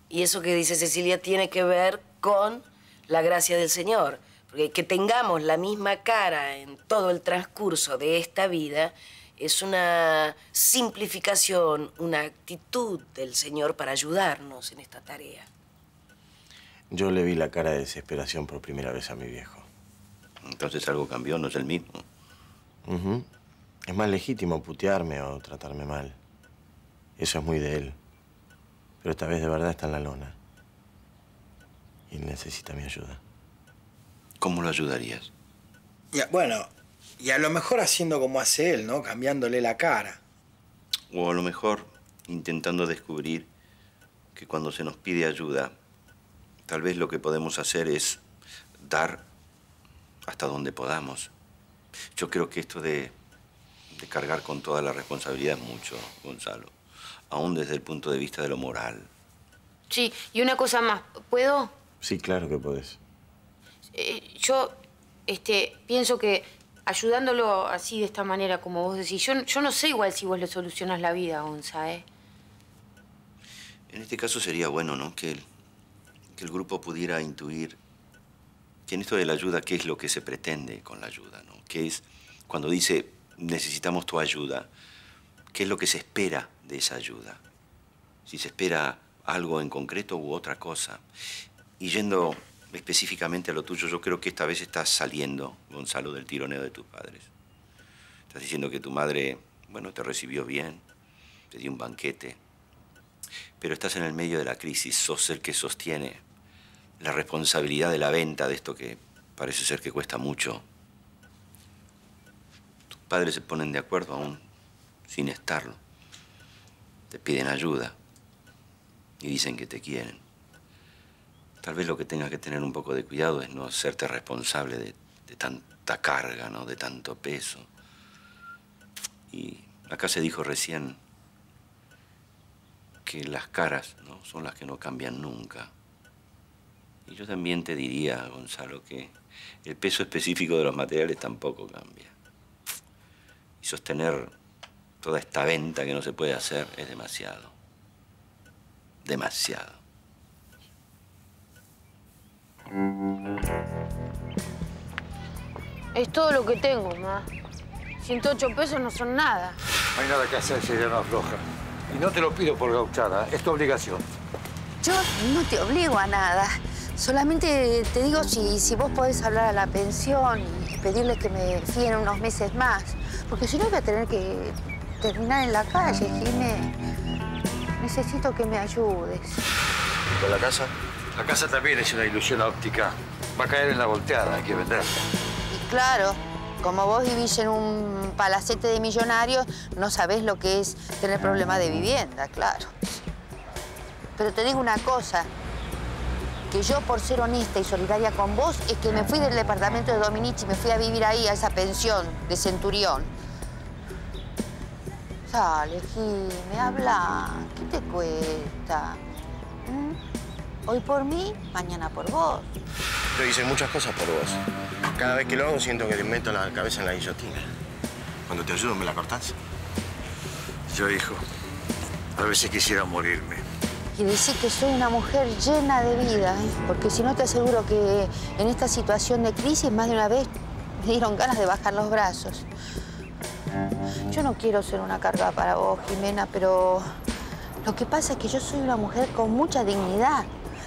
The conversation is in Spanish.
Y eso que dice Cecilia tiene que ver con la gracia del Señor. Porque que tengamos la misma cara en todo el transcurso de esta vida es una simplificación, una actitud del Señor para ayudarnos en esta tarea. Yo le vi la cara de desesperación por primera vez a mi viejo. Entonces algo cambió, no es el mismo. Es más legítimo putearme o tratarme mal. Eso es muy de él. Pero esta vez de verdad está en la lona. Y necesita mi ayuda. ¿Cómo lo ayudarías? Ya, bueno, y a lo mejor haciendo como hace él, ¿no? Cambiándole la cara. O a lo mejor intentando descubrir que cuando se nos pide ayuda, tal vez lo que podemos hacer es dar hasta donde podamos. Yo creo que esto de, de cargar con toda la responsabilidad es mucho, Gonzalo. Aún desde el punto de vista de lo moral. Sí, y una cosa más, ¿puedo? Sí, claro que podés. Eh, yo este, pienso que ayudándolo así, de esta manera, como vos decís, yo, yo no sé igual si vos le solucionás la vida, Gonza, ¿eh? En este caso sería bueno, ¿no? Que el, que el grupo pudiera intuir que en esto de la ayuda, ¿qué es lo que se pretende con la ayuda, ¿no? Que es, cuando dice necesitamos tu ayuda. ¿Qué es lo que se espera de esa ayuda? Si se espera algo en concreto u otra cosa. Y yendo específicamente a lo tuyo, yo creo que esta vez estás saliendo, Gonzalo, del tironeo de tus padres. Estás diciendo que tu madre, bueno, te recibió bien, te dio un banquete, pero estás en el medio de la crisis, sos el que sostiene la responsabilidad de la venta de esto que parece ser que cuesta mucho. Tus padres se ponen de acuerdo aún sin estarlo. Te piden ayuda y dicen que te quieren. Tal vez lo que tengas que tener un poco de cuidado es no hacerte responsable de, de tanta carga, ¿no? De tanto peso. Y acá se dijo recién que las caras ¿no? son las que no cambian nunca. Y yo también te diría, Gonzalo, que el peso específico de los materiales tampoco cambia. Y sostener toda esta venta que no se puede hacer es demasiado. Demasiado. Es todo lo que tengo, ma. 108 pesos no son nada. No hay nada que hacer si ella no afloja. Y no te lo pido por gauchada, es tu obligación. Yo no te obligo a nada. Solamente te digo si, si vos podés hablar a la pensión y pedirles que me fíen unos meses más. Porque si no voy a tener que terminar en la calle, Jimé. Necesito que me ayudes. ¿Y con la casa? La casa también es una ilusión óptica. Va a caer en la volteada, hay que venderla. Y claro, como vos vivís en un palacete de millonarios, no sabés lo que es tener problemas de vivienda, claro. Pero te digo una cosa, que yo por ser honesta y solidaria con vos, es que me fui del departamento de Dominici y me fui a vivir ahí, a esa pensión de Centurión. Dale, Jimé, habla. ¿Qué te cuesta? ¿Mm? Hoy por mí, mañana por vos. Yo hice muchas cosas por vos. Cada vez que lo hago siento que te meto la cabeza en la guillotina. Cuando te ayudo, ¿me la cortás? Yo, hijo, a veces quisiera morirme. Y decir que soy una mujer llena de vida, ¿eh? porque si no te aseguro que en esta situación de crisis más de una vez me dieron ganas de bajar los brazos. Yo no quiero ser una carga para vos, Jimena, pero lo que pasa es que yo soy una mujer con mucha dignidad.